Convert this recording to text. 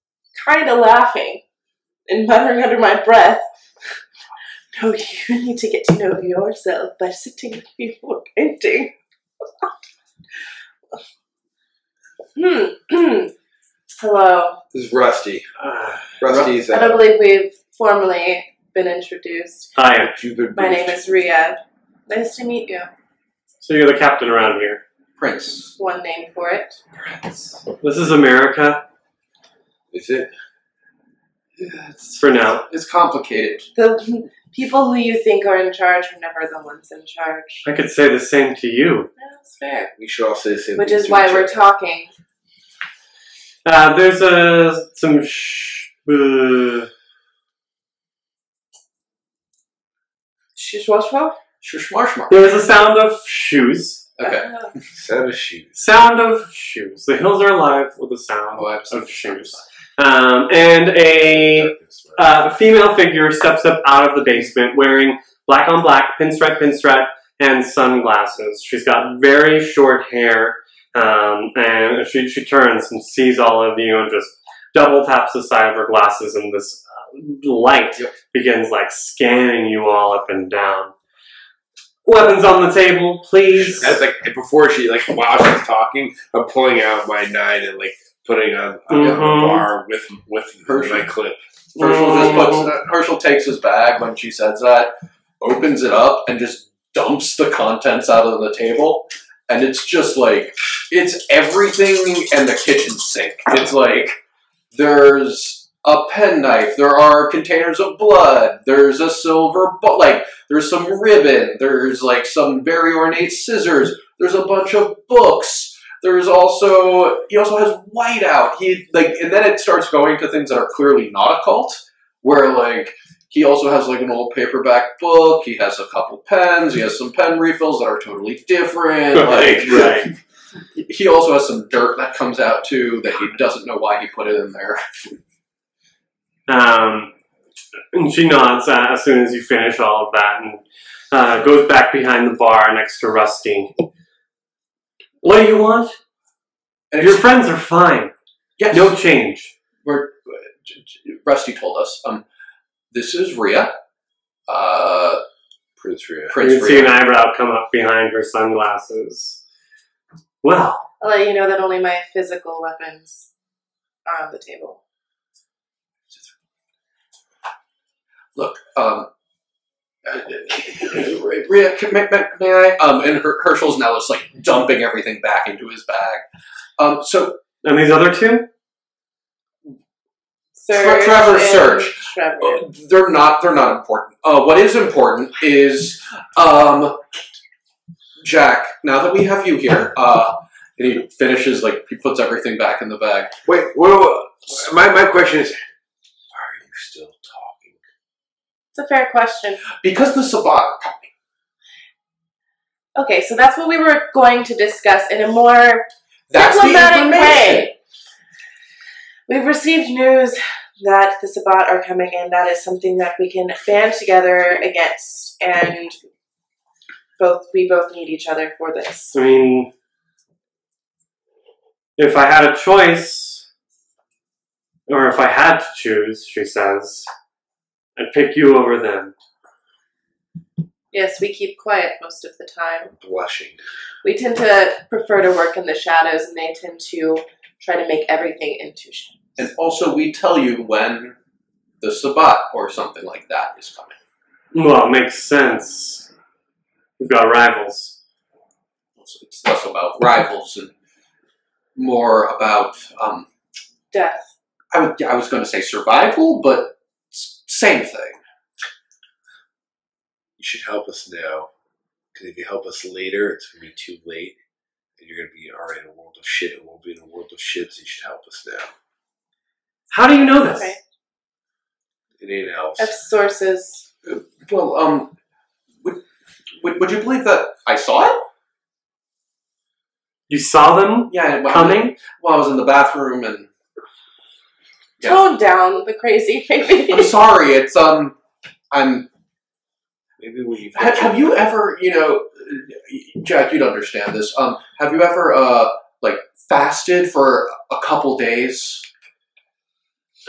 kind of laughing and muttering under my breath, No, you need to get to know yourself by sitting before painting. hmm. Hello. This is Rusty. Uh, Rusty's. I don't Uh, believe we've formally been introduced. hi. you've been My name is Riah. Nice to meet you. So you're the captain around here. Prince. One name for it. Prince. This is America Is it? It's, for now. it's complicated. The people who you think are in charge are never the ones in charge. I could say the same to you. That's fair. We should all say the same Which is why we're other. talking. Uh, there's uh, some sh- uh, Shishwashwa? Shishmarshmar. there's a sound of shoes. Okay. Sound of shoes. Sound of shoes. The hills are alive with the sound Oh, of shoes. Um, and a uh, female figure steps up out of the basement wearing black on black, pinstripe, pinstripe, and sunglasses. She's got very short hair, um, and she, she turns and sees all of you and just double taps the side of her glasses, and this uh, light Yep. begins like scanning you all up and down. Weapons on the table, please. As like before she like while she's talking, I'm pulling out my nine and like putting on, on Mhm. the bar with with Herschel. my clip. Herschel just puts. Uh, Herschel takes his bag when she says that, opens it up, and just dumps the contents out of the table. And it's just like it's everything and the kitchen sink. It's like there's a penknife. There are containers of blood. There's a silver, but like there's some ribbon. There's like some very ornate scissors. There's a bunch of books. There's also he also has whiteout. He like and then it starts going to things that are clearly not occult, where like he also has like an old paperback book. He has a couple pens. He has some pen refills that are totally different. Like right. he also has some dirt that comes out too that he doesn't know why he put it in there. Um, and she nods uh, as soon as you finish all of that and uh, goes back behind the bar next to Rusty. What do you want? And Your friends are fine. yes, No change. we're Rusty told us. Um, this is Riah. Uh, Prince Riah. Prince you can see an eyebrow come up behind her sunglasses. Well, I'll let you know that only my physical weapons are on the table. Look, um, Riah, can, may, may, may I? Um, and Her- Herschel's now just like dumping everything back into his bag. Um, so and these other two? Serge Trevor and Serge. Uh, they're not. They're not important. Uh, what is important is, um, Jack. Now that we have you here, uh, and he finishes like he puts everything back in the bag. Wait, what, what, my my question is, why are you still talking? It's a fair question. Because the Sabbat. Okay, so that's what we were going to discuss in a more That's diplomatic way. We've received news that the Sabbat are coming in. That is something that we can band together against, and both we both need each other for this. I mean, if I had a choice, or if I had to choose, she says, I'd pick you over them. Yes, we keep quiet most of the time. Blushing. We tend to prefer to work in the shadows, and they tend to try to make everything into shadows. And also, we tell you when the Sabbat or something like that is coming. Well, it makes sense. We've got rivals. So it's less about rivals and more about, um, Death. I, would, I was going to say survival, but s- same thing. You should help us now, because if you help us later, it's gonna be too late, and you're gonna be already in a world of shit. and we'll be in a world of shit. So you should help us now. How do you know this? Okay. It ain't else. I have sources. Well, um, would, would, would you believe that I saw it? You saw them Yeah, when coming? Well, I was in the bathroom and. Yeah. Tone down the crazy baby. I'm sorry, it's, um, I'm. Maybe when you Have, have you ever, you know, Jack, you'd understand this. Um, have you ever, uh, like, fasted for a couple days?